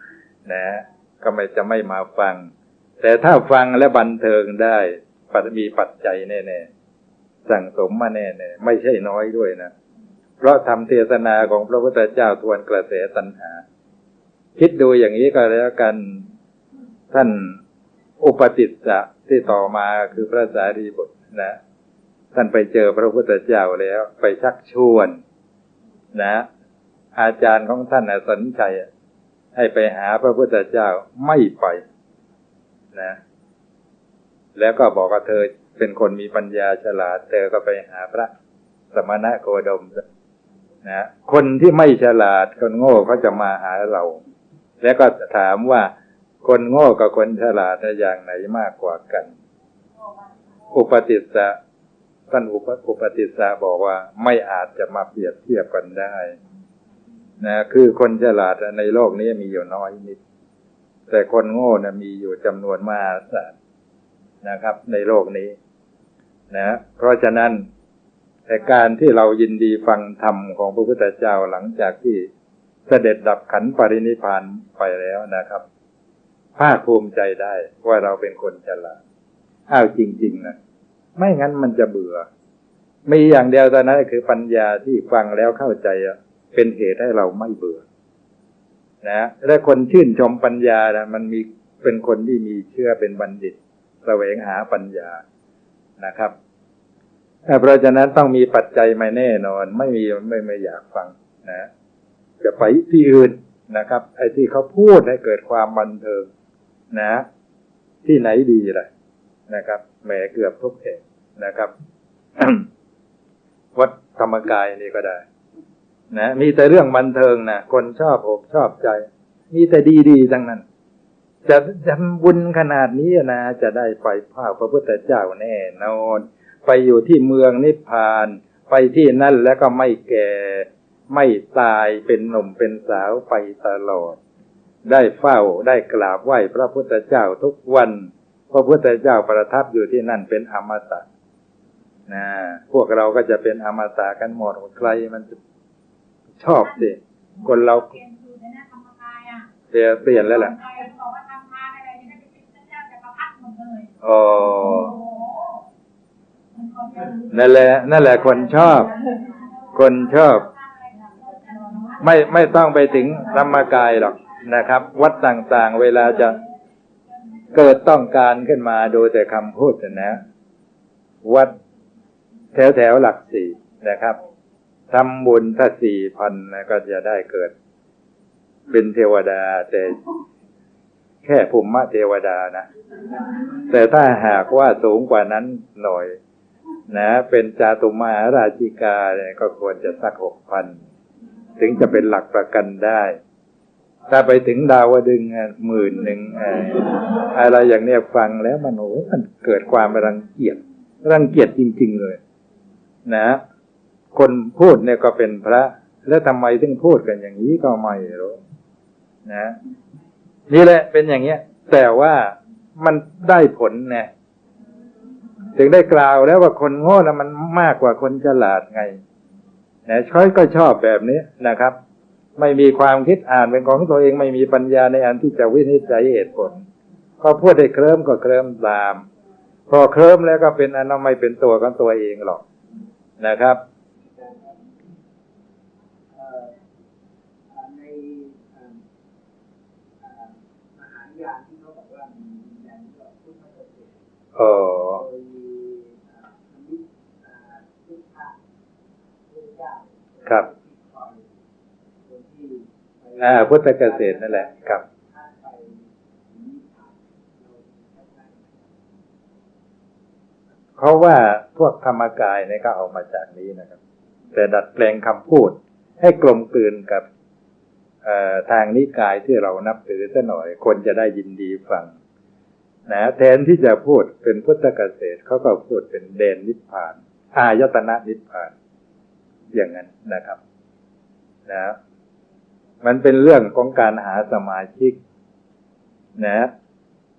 นะก็ไม่จะไม่มาฟัง แต่ถ้าฟังและบันเทิงได้ปัจมีปัจจัยแน่ๆสั่งสมมาแน่ๆไม่ใช่น้อยด้วยนะเพราะทำเทศนาของพระพุทธเจ้าทวนกระแสตัณหา คิดดูอย่างนี้ก็แล้วกันท่านอุปติสสะที่ต่อมาคือพระสารีบุตรนะ ท่านไปเจอพระพุทธเจ้าแล้ว ไปชักชวน นะ อาจารย์ของท่านสนใจ ให้ไปหาพระพุทธเจ้าไม่ไปนะ แล้วก็บอกว่าเธอเป็นคนมีปัญญาฉลาด เธอก็ไปหาพระสมณะโคดมนะคนที่ไม่ฉลาดคนโง่เขาจะมาหาเรา แล้วก็ถามว่าคนโง่กับคนฉลาดน่ะอย่างไหนมากกว่ากัน อุปติสสะท่านอุปอุปติสสะบอกว่าไม่อาจจะมาเปรียบเทียบกันได้ นะคือคนฉลาดในโลกนี้มีอยู่น้อยนิด แต่คนโง่นะมีอยู่จำนวนมหาศาลนะครับ ในโลกนี้ นะ เพราะฉะนั้นแต่การที่เรายินดีฟังธรรมของพระพุทธเจ้าหลังจากที่เสด็จดับขันปรินิพพานไปแล้วนะครับ ภาคภูมิใจได้ว่าเราเป็นคนฉลาดอ้าวจริง ๆ นะ ไม่งั้นมันจะเบื่อ มีอย่างเดียวตอนนั้นคือปัญญาที่ฟังแล้วเข้าใจ เป็นเหตุให้เราไม่เบื่อ นะ และคนชื่นชมปัญญานะมันมีเป็นคนที่มีเชื่อเป็นบัณฑิตแสวงหาปัญญานะครับเอ่เพราะฉะนั้นต้องมีปัจจัยมาแน่นอน ไม่มีไม่ไม่อยากฟังนะ จะไปที่อื่นนะครับ ไอ้ที่เขาพูดให้เกิดความบันเทิงนะ ที่ไหนดีล่ะนะครับแหมเกือบทุกแห่งนะครับ วัดธรรมกายนี่ก็ได้ นะมีแต่เรื่องบันเทิงนะคนชอบอกชอบใจ มีแต่ดีๆทั้งนั้น จะทำบุญขนาดนี้นะ จะได้ไปภาคพระพุทธเจ้าแน่นอน ไปอยู่ที่เมืองนิพพาน ไปที่นั่นแล้วก็ไม่แก่ ไม่ตายเป็นหนุ่มเป็นสาวไปตลอด ได้เฝ้าได้กราบไหว้พระพุทธเจ้าทุกวัน พระพุทธเจ้าประทับอยู่ที่นั่นเป็นอมตะนะพวกเราก็จะเป็นอมตะกันหมดใครมันจะ ชอบสิคนเราเปลี่ยนสูตรเลยนะธรรมกายอะเปลี่ยนเปลี่ยนแล้วแหละบอกว่าทำทานอะไรนี่ได้เป็นพระเจ้าจักรพรรดิหมดเลยอ๋อโอ้โหมันคนเดียวนั่นแหละ นั่นแหละคนชอบ คนชอบ ไม่ไม่ต้องไปถึงธรรมกายหรอกนะครับ วัดต่างๆ เวลาจะเกิดต้องการขึ้นมาดูแต่คำพูดนะ วัดแถวแถวๆหลักสี่นะครับ ทำบุญถ้าสี่พันนะก็จะได้เกิด เป็นเทวดาแต่แค่ภูมิเทวดานะ แต่ถ้าหากว่าสูงกว่านั้นหน่อย นะ เป็นจาตุมาราชิกาเนี่ยก็ควรจะสักหกพันถึงจะเป็นหลักประกันได้ ถ้าไปถึงดาวดึงหมื่นหนึ่งอะอะไรอย่างเนี้ยฟังแล้วมันโอ้มันเกิดความรังเกียจรังเกียจจริง ๆ เลย นะ คนพูดเนี่ยก็เป็นพระ แล้วทำไมถึงพูดกันอย่างนี้ก็ไม่รู้นะนี่แหละเป็นอย่างเงี้ย แต่ว่ามันได้ผลไงถึงได้กล่าวแล้วว่าคนโง่นะมันมากกว่าคนฉลาดไงนะช้อยก็ชอบแบบนี้นะครับ ไม่มีความคิดอ่านเป็นของตัวเองไม่มีปัญญาในอันที่จะวินิจฉัยเหตุผลก็พูดให้เคลิ้มก็เคลิ้มตาม พอเคลิ้มแล้วก็เป็นอันนั้นไม่เป็นตัวของตัวเองหรอกนะครับ เอ่อเอ่อในเอ่อเอ่อมหายานที่เขาบอกว่ามีวิญญาณที่ว่าพุทธเกษตร อ๋อ โดยมี เออนิมิตเอ่อพุทธะพระเจ้าครับอ่าพุทธเกษตรนั่นแหละ ครับเขาใจไหมเพราะว่าพวกธรรมกายเนี่ยก็เอามาจากนี้นะครับ แต่ดัดแปลงคำพูด ให้กลมกลืนกับทางนิกายที่เรานับถือซะหน่อย คนจะได้ยินดีฟัง นะแทนที่จะพูดเป็นพุทธเกษตรเขาก็พูดเป็นเดนนิพพาน อายตนะนิพพาน อย่างนั้นนะครับนะมันเป็นเรื่องของการหาสมาชิก นะ